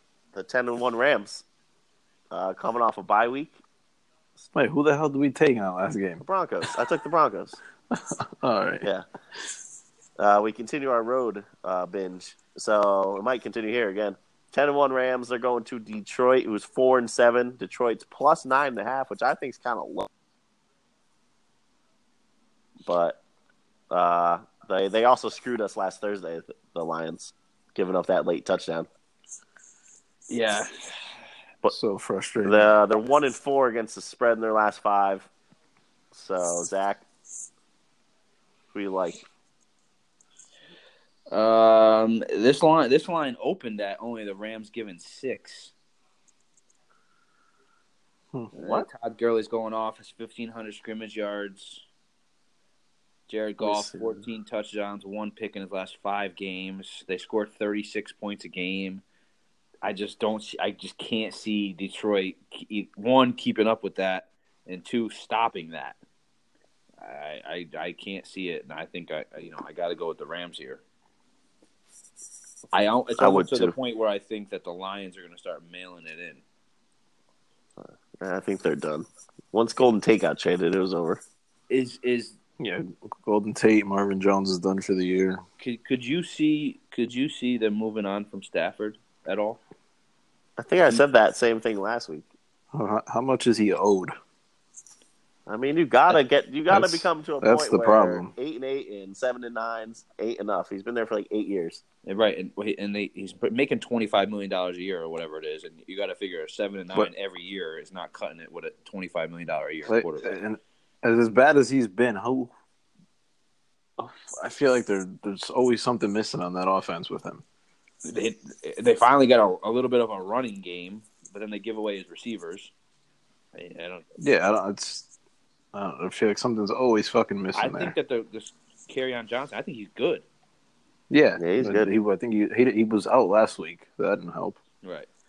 the ten and one Rams, uh, coming off a bye week. wait, who the hell did we take in that last game? The Broncos. I took the Broncos. All right. Yeah. Uh, we continue our road uh, binge, so it might continue here again. Ten and one Rams. They're going to Detroit. It was four and seven. Detroit's plus nine and a half, which I think is kind of low. But uh, they they also screwed us last Thursday. The Lions giving up that late touchdown. Yeah, So frustrating. The they're one and four against the spread in their last five. So Zach, we like Um, this line this line opened at only the Rams given six. Hmm. What? Todd Gurley's going off his fifteen hundred scrimmage yards. Jared Let me Goff see. fourteen touchdowns, one pick in his last five games. They scored thirty six points a game. I just don't. See, I just can't see Detroit ke- one keeping up with that, and two stopping that. I I, I can't see it, and I think I I- you know I got to go with the Rams here. I don't. It's I almost would, to the too. point where I think that the Lions are going to start mailing it in. I think they're done. Once Golden Tate got traded, it was over. Is is yeah, Golden Tate, Marvin Jones is done for the year. could could you see could you see them moving on from Stafford at all? I think I said that same thing last week. How, how much is he owed? I mean, you gotta get, you gotta That's- become to a that's point the where problem. eight and eight and seven and nines ain't enough. He's been there for like eight years. And Right, and wait, and they, he's making twenty five million dollars a year or whatever it is, and you got to figure seven and nine But- every year is not cutting it with a twenty five million dollar a year Like, quarterback. and as, as bad as he's been, how? I feel like there, there's always something missing on that offense with him. they, they finally got a, a little bit of a running game, but then they give away his receivers. I, I don't. Yeah, I don't. It's. I, don't, know, I feel like something's always fucking missing I there. think that the this carry on Johnson. I think he's good. Yeah, Yeah, he's but good. He, I think he, he he was out last week. So that didn't help. Right.